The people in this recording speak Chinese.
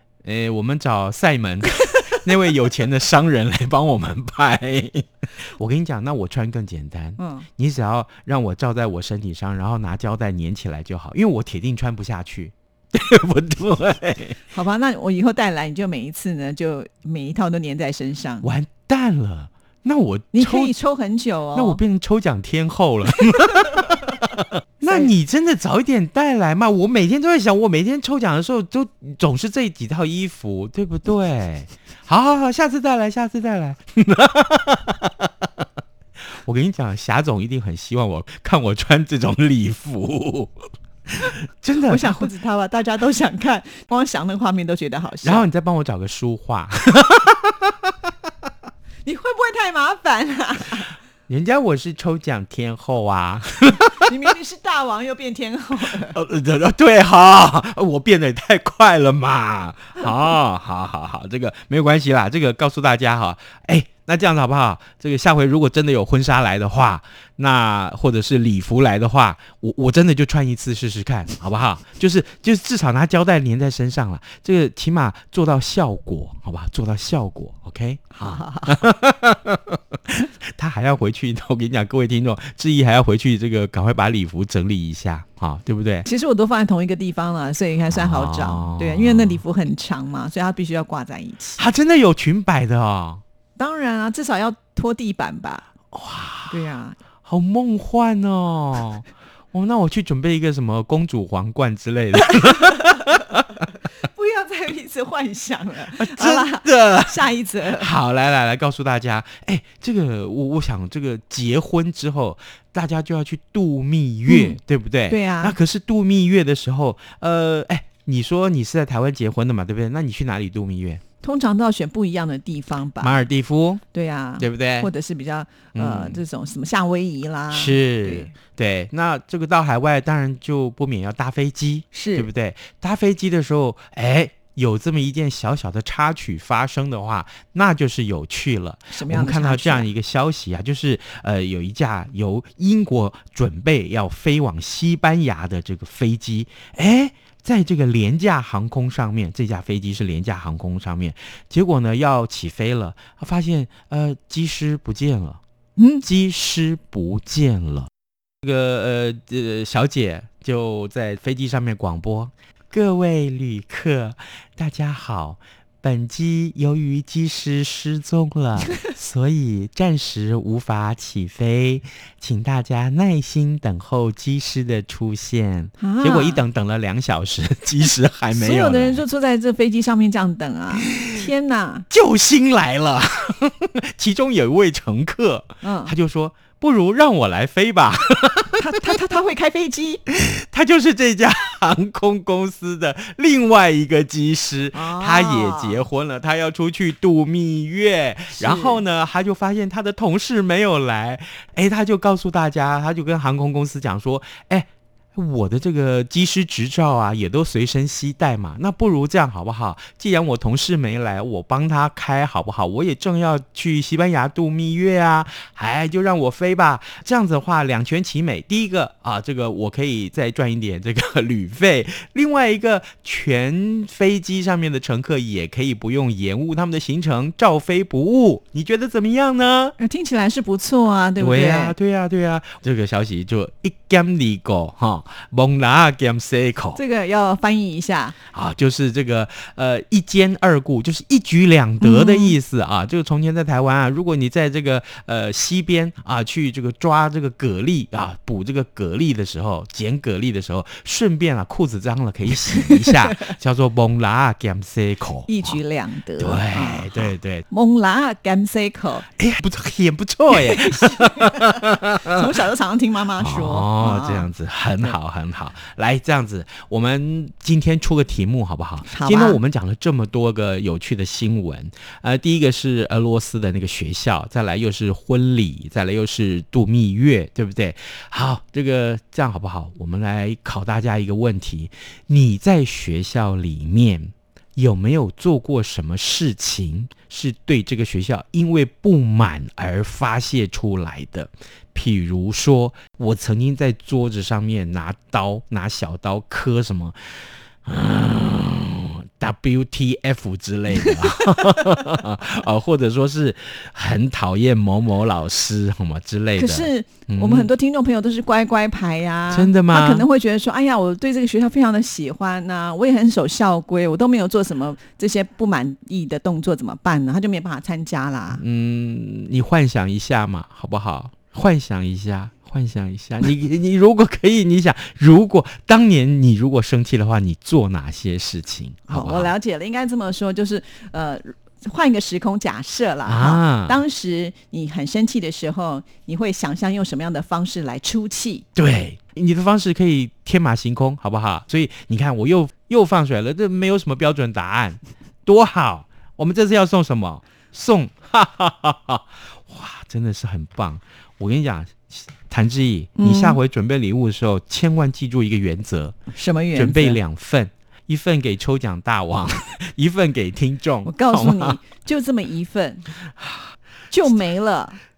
诶，我们找塞门 那位有钱的商人来帮我们拍。 我跟你讲，那我穿更简单，嗯，你只要让我罩在我身体上，然后拿胶带粘起来就好，因为我铁定穿不下去， 对不对？好吧，那我以后带来，你就每一次呢，就每一套都粘在身上。完蛋了，那我你可抽以，抽很久哦。那我变成抽奖天后 了。那所以你真的早一点带来嘛？我每天都在想，我每天抽奖的时候都总是这几套衣服，对不 对？好好好，下次再来，下次再来。 我跟你讲，霞总一定很希望我看我穿这种礼服， 真的。我想不止他吧，大家都想看，光想那个画面都觉得好笑。然后你再帮我找个书画，你会不会太麻烦啊？ 人家我是抽奖天后啊。你明明是大王，又变天后了。呃，呃对哈，呃我变得也太快了嘛！好，好，好，好，这个没有关系啦。这个告诉大家哈，哎，那这样子好不好？这个下回如果真的有婚纱来的话，那或者是礼服来的话，我我真的就穿一次试试看，好不好？ 就是就是至少拿胶带粘在身上了，这个起码做到效果，好吧？做到效果，OK？ 好好好，他还要回去，我跟你讲，各位听众，志毅还要回去，这个赶快把礼服整理一下，好，对不对？其实我都放在同一个地方了，所以还算好找。哦对，因为那礼服很长嘛，所以它必须要挂在一起。他真的有裙摆的哦。当然啊，至少要拖地板吧。哇，对啊呀、好梦幻哦！ 哦，那我去准备一个什么公主皇冠之类的，不要再彼此幻想 了。好真啦，的。下一则。好，来来来，告诉大家，哎，这个我我想，这个结婚之后，大家就要去度蜜月，嗯对不对？对啊哎那可是度蜜月的时候，呃，哎，你说你是在台湾结婚的嘛，对不对？那你去哪里度蜜月？通常都要选不一样的地方马吧？尔蒂夫，对呀、对不对或？者是比较呃、嗯这种什么夏威夷啦，是，对。那这个到海外，当然就不免要搭飞机，是对不对？搭飞机的时候，哎，有这么一件小小的插曲发生的话，那就是有趣了。什我么样的们看到差距这样啊一个消息啊，就是呃，有一架由英国准备要飞往西班牙的这个飞机，哎。在这个廉价航空上面，这架飞机是廉价航空上面，结果呢要起飞了，他发现呃机师不见了，嗯，机师不见了。这个呃呃小姐就在飞机上面广播：“各位旅客，大家好。”本机由于机师失踪 了，所以暂时无法起飞，请大家耐心等候机师的出现。啊结果一等等了两小时，机师还没所有的来人就坐在这飞机上面这样等 啊！天哪，救星来了， 其中有一位乘客，嗯他，就说：“不如让我来飞吧。”他他他他会开飞机，他就是这家航空公司的另外一个机师，哦他也结婚了，他要出去度蜜月。然后呢，他就发现他的同事没有来，哎，他就告诉大家，他就跟航空公司讲说，哎。我的这个机师执照啊，也都随身携带嘛。那不如这样好不好？既然我同事没来，我帮他开好不好？我也正要去西班牙度蜜月啊，哎，就让我飞吧。这样子的话，两全其美。第一个啊，这个我可以再赚一点这个 旅费；另外一个，全飞机上面的乘客也可以不用延误他们的行程，照飞不误。你觉得怎么样呢？呃 听起来是不错啊，对不对对？呀、对呀、对呀、啊这个消息就一干二个哈，蒙拿干三口这个要翻译一下，啊，就是这个呃一兼二顾，就是一举两得嗯的意思啊。就是从前在台湾啊，如果你在这个呃西边啊去这个抓这个蛤蜊啊，捕这个蛤蜊的时候，捡蛤蜊的时候，顺便啊裤子脏了可以洗一下，叫做蒙拿干三口， 一举两得。对啊对对，蒙拉甘塞口，哎呀，不错，很不错耶。从小就常常听妈妈说。嗯哦啊，这样子很好很好。来，这样子，我们今天出个题目好不好？好啊今天我们讲了这么多个有趣的新闻，呃，第一个是俄罗斯的那个学校，再来又是婚礼，再来又是度蜜月，对不对？好，这个这样好不好？我们来考大家一个问题：你在学校里面。有没有做过什么事情是对这个学校因为不满而发泄出来的？譬如说，我曾经在桌子上面拿刀、拿小刀磕什么。嗯 WTF 之类的， 啊，或者说是很讨厌某某老师什么之类的。嗯可是我们很多听众朋友都是乖乖牌呀、真的吗他可能会觉得说：“哎呀，我对这个学校非常的喜欢呐、我也很守校规，我都没有做什么这些不满意的动作，怎么办呢？”他就没办法参加啦。嗯，你幻想一下嘛，好不好？幻想一下，幻想一下，你你如果可以，你想，如果当年你如果生气的话，你做哪些事情？好啊不哦好？我了解了，应该这么说，就是呃，换一个时空假设啦。啊哈当时你很生气的时候，你会想象用什么样的方式来出气？对，你的方式可以天马行空，好不好？所以你看，我又又放水了，这没有什么标准答案，多好！我们这次要送什么？送， 哈哈哈哈！哇，真的是很棒！我跟你讲，谭志毅，你下回准备礼物的时候，千万记住一个原则：什么原则？准备两份，一份给抽奖 大王，一份给听众。我告好诉吗你，就这么一 份，就没了。